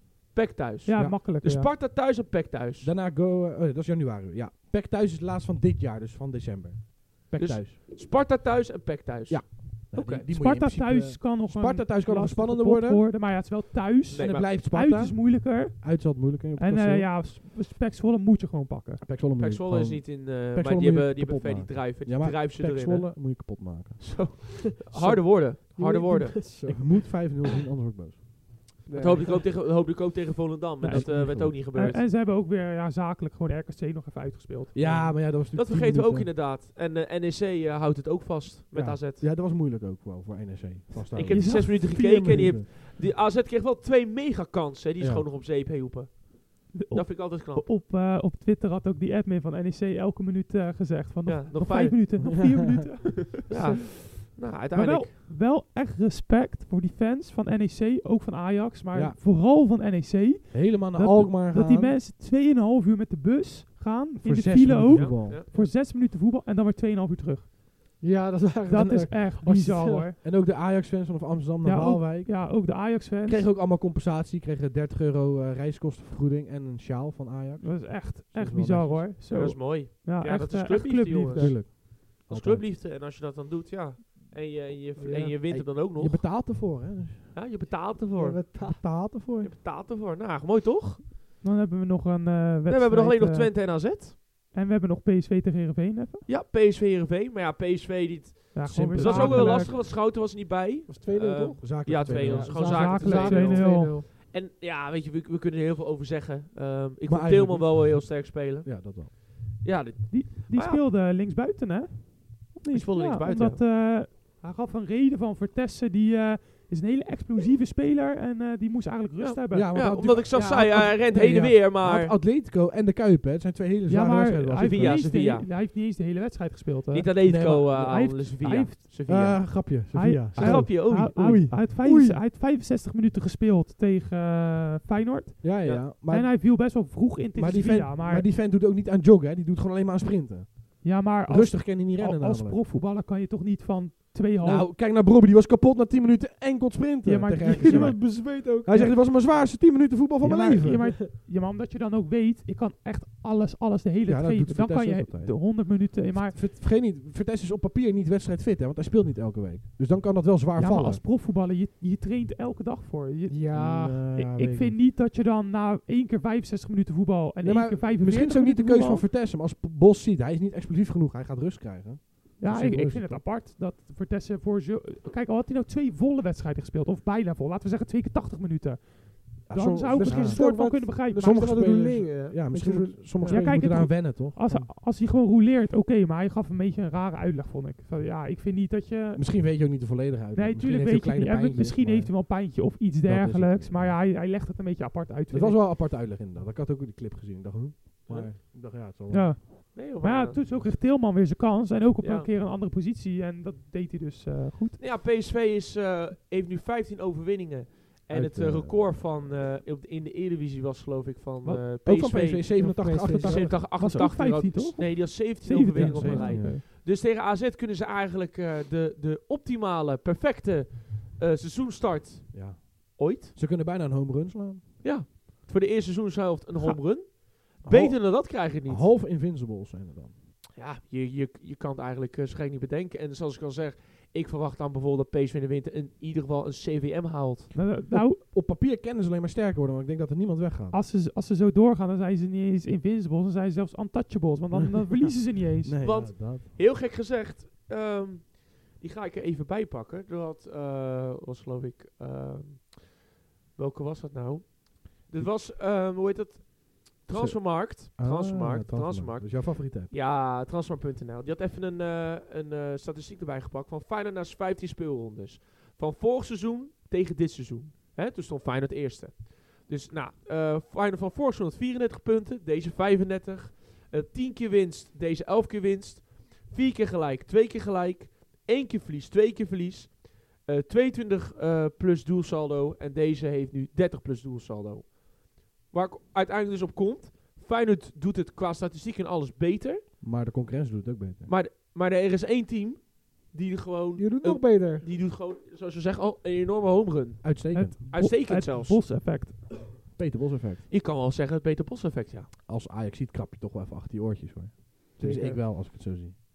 Pek thuis. Ja, Ja. makkelijk. Dus ja. Sparta thuis en Pek thuis. Daarna Go... eh, oh, dat is januari. Ja. Pek thuis is de laatste van dit jaar, dus van december. Pek Dus- thuis. Sparta thuis en Pek thuis. Ja. Oké. Nou, die- die moet je in Sparta principe- thuis kan nog Sparta een thuis kan nog lastige spannender pot worden. Maar ja, het is wel thuis. Nee, en het maar blijft Sparta. Uit Uit, is moeilijker. zal het moeilijker. op het En eh, kasteel. ja, speksvolle moet je gewoon pakken. Pek Zwolle moet Pek je Oh. Zwolle is gewoon- niet in... eh Zwolle maar moet die je hebben, die kapot hebben Freddy maken. Druiven. Ja, maar Druiven ze Pek erin. hè. Zwolle moet je kapot maken. Zo. Harde woorden. Die Harde moet- woorden. Zo. Ik moet 5-0 zien, anders word ik boos. Nee. Dat hoopte ik ook tegen, dat hoopte ik ook tegen Volendam. Maar Nee, dat eh, werd ook niet En, gebeurd. en ze hebben ook weer ja, zakelijk gewoon RKC nog even uitgespeeld. Ja, maar ja, dat was natuurlijk dat tien vergeten we ook minuten. inderdaad. En eh, NEC eh, houdt het ook vast met Ja. AZ. Ja, dat was moeilijk ook wel voor NEC. vasthouden. Ik heb Je zag zes minuten Vier gekeken en die, minuten. heeft- die AZ kreeg wel twee megakansen. hè, Die is Ja. gewoon nog op zeep hielpen. Op, Dat vind ik altijd knap. op, eh, op Twitter had ook die admin van NEC elke minuut eh, gezegd van nog, Ja, nog nog vijf vijf. minuten, nog vier minuten. Ja. Nou, Maar wel, uiteindelijk. wel echt respect voor die fans van NEC, ook van Ajax, maar Ja. vooral van NEC. Helemaal naar Dat- Alkmaar Dat die gaan. mensen 2,5 uur met de bus gaan, in Voor de zes file minuten. ook, Ja, voetbal. ja. voor zes minuten voetbal en dan weer 2,5 uur terug. Ja, dat is Dat eigenlijk... is echt Als- bizar hoor. En ook de Ajax-fans vanaf Amsterdam naar Ja, ook- Waalwijk. Ja, ook de Ajax-fans. Kregen ook allemaal compensatie. Kregen 30 euro eh, reiskostenvergoeding en een sjaal van Ajax. Dat is echt, is echt wel bizar netjes. hoor. Zo. Dat is mooi. Ja, Ja, echt, dat eh, is echt clubliefde, clubliefde. jongens. Tuurlijk. Als Altijd. clubliefde. En als je dat dan doet, ja. En je, en je, Ja. en je wint het dan ook nog. Je betaalt ervoor, hè? Dus ja, je betaalt ervoor. Ja, Je dat- je betaalt ervoor. betaalt ervoor. Nou, mooi toch? Dan hebben we nog een eh wedstrijd. Nee, we hebben nog alleen nog eh, Twente en AZ. En we hebben nog PSV tegen Heerenveen even. Ja, PSV Heerenveen. Maar ja, PSV... Die t- Ja, gewoon Simpel. weer dat was ook wel zakelijk. lastig, want Schouten was er niet bij. was 2-0 Eh, toch? Zakelijk ja, 2-0. 2-0. Ja, is gewoon zakelijk zakelijk 2-0. 2-0. En ja, weet je, we, we kunnen er heel veel over zeggen. Ehm, ik Maar vond Tilman eigenlijk- wel heel sterk spelen. Ja, dat wel. Ja, dit- Die Ah, ja. speelde linksbuiten, hè? Of niet? speelde linksbuiten. Omdat, eh, hij gaf een reden van Vertessen. Die eh, is een hele explosieve speler. En eh, die moest eigenlijk rust Ja. hebben. Ja, Ja, maar ja, dat- omdat ik zelf ja, zei, dat- hij rent nee, heen en ja. weer, Maar maar... Atletico en de Kuip, hè? Het zijn twee hele zware maar hij wedstrijden. heeft, als niet Sevilla, eens de Sevilla. hele- hij heeft niet eens de hele wedstrijd gespeeld, hè? Niet Nee, Atletico maar- eh, hij heeft- aan de hij Sevilla. heeft- Sevilla. Eh, grapje, Hij- Sevilla. hij- Zo. Grapje, Oh, oei. hij, hij- oei. hij had Oei. 65, hij had 65 minuten gespeeld tegen eh, Feyenoord. Ja, ja, Ja. ja. Maar, en hij viel best wel vroeg in tegen maar, die Sevilla. vent, maar, maar... die vent doet ook niet aan joggen, hè? Die doet gewoon alleen maar aan sprinten. ja, maar als, Rustig kan hij niet rennen al- als namelijk. profvoetballer kan je toch niet van 2,5 Nou, kijk naar Bobby, die was kapot na 10 minuten en kon sprinten. Ja, maar tegen die- RKC. Die was bezweet ook. Hij zegt, dit was mijn zwaarste 10 minuten voetbal van ja, mijn maar, leven. Ja maar, ja, maar omdat je dan ook weet, ik kan echt alles, alles de hele Ja, dat tijd doet Dan kan Vitesse je ook altijd. de 100 minuten. in, Maar, Ver- Vergeet niet, Vertessen is op papier niet wedstrijdfit, hè, want hij speelt niet elke week. Dus dan kan dat wel zwaar ja, maar vallen. als profvoetballer, je, je traint elke dag voor. Je, Ja. Nee, ik, weet ik vind niet dat je dan na één keer 65 minuten voetbal en Nee, maar één keer 45 Misschien is ook niet de minuten keuze van voetbal- Vertessen, maar als P- Bos ziet, hij is niet explosief genoeg, hij gaat rust krijgen. Ja, Simpel ik, ik Dus is vind het het apart dat Vertessen voor zo... Kijk, al had hij nou twee volle wedstrijden gespeeld, of bijna vol. Laten we zeggen twee keer 80 minuten. Ja, dus Dan som- zou ik ja. misschien een misschien soort ook van wat- kunnen begrijpen. sommige sommige spelers- spelers... Ja, misschien moet, sommige Ja, spelers kijk, moeten het- eraan wennen, toch? Als, hij- als hij gewoon rouleert, oké. maar hij gaf een beetje een rare uitleg, vond ik. Van, ja, ik vind niet dat je... Misschien weet je ook niet de volledige uit. Nee, tuurlijk weet je het niet. Ja, misschien heeft hij wel een pijntje of iets Dat is het. dergelijks. Maar ja, hij, hij legt het een beetje apart uit. Het vind was ik. wel een aparte uitleg inderdaad. Ik had ook in de clip gezien, ik dacht, hm? Maar Ja. ik dacht, ja, het zal wel. Ja. Nee, joh, Maar ja, maar, eh, toen is ook kreeg Tilman weer zijn kans. En ook op Ja. een keer een andere positie. En dat deed hij dus eh, goed. Ja, PSV is, eh, heeft nu 15 overwinningen. En Uit, het eh, eh, record van, eh, op de- in de Eredivisie was geloof ik van Wat? eh, PSV. Ook van PSV 87, PSV 88. 70, was ook 88. 15 had- toch? Nee, die had 17, 17, overwinningen op een 17, rij. ja. Oké. Dus tegen AZ kunnen ze eigenlijk eh, de, de optimale, perfecte eh, seizoenstart Ja. ooit. Ze kunnen bijna een home run slaan. Voor de eerste seizoenshelft een home run. Hal- Beter dan dat krijg je het niet. Half invincibles zijn er dan. Ja, je, je, je kan het eigenlijk eh, waarschijnlijk niet bedenken. En zoals ik al zeg, ik verwacht dan bijvoorbeeld dat PSV in de winter in ieder geval een CVM haalt. Nou, nou, Op papier kennen ze alleen maar sterker worden, maar ik denk dat er niemand weggaat. als ze, als ze zo doorgaan, dan zijn ze niet eens invincibles. Dan zijn ze zelfs untouchables. Want dan, dan verliezen ze niet eens. Nee, Want- ja, dat. Heel gek gezegd, ehm, die ga ik er even bij pakken. Er had, eh, was geloof ik, ehm, welke was dat nou? Dit was, ehm, hoe heet dat? Transfermarkt. Ah, Transfermarkt. Dat Transfermarkt. is jouw favoriete app. Ja, transfermarkt.nl. Die had even een, eh, een eh, statistiek erbij gepakt van Feyenoord na 15 speelrondes. Van vorig seizoen tegen dit seizoen. Hè? Toen stond Feyenoord eerste. Dus nou, eh Feyenoord van vorig seizoen had 34 punten, deze 35. Eh 10 keer winst, deze 11 keer winst. 4 keer gelijk, 2 keer gelijk. 1 keer verlies, 2 keer verlies. Eh 22 eh, plus doelsaldo en deze heeft nu 30 plus doelsaldo. Waar ik uiteindelijk dus op komt, Feyenoord doet het qua statistiek en alles beter. Maar de concurrentie doet het ook beter. Maar er is één team die er gewoon, Je doet het Eh, nog beter. die doet gewoon, zoals ze zeggen, al een enorme home run. Uitstekend. Uitstekend Bo- het zelfs. Bos-effect. Peter Bos effect. Je kan wel zeggen het Peter Bos effect, ja. Als Ajax ziet, krap je toch wel even achter je oortjes hoor. Dus Zeker. ik wel, als ik het zo zie.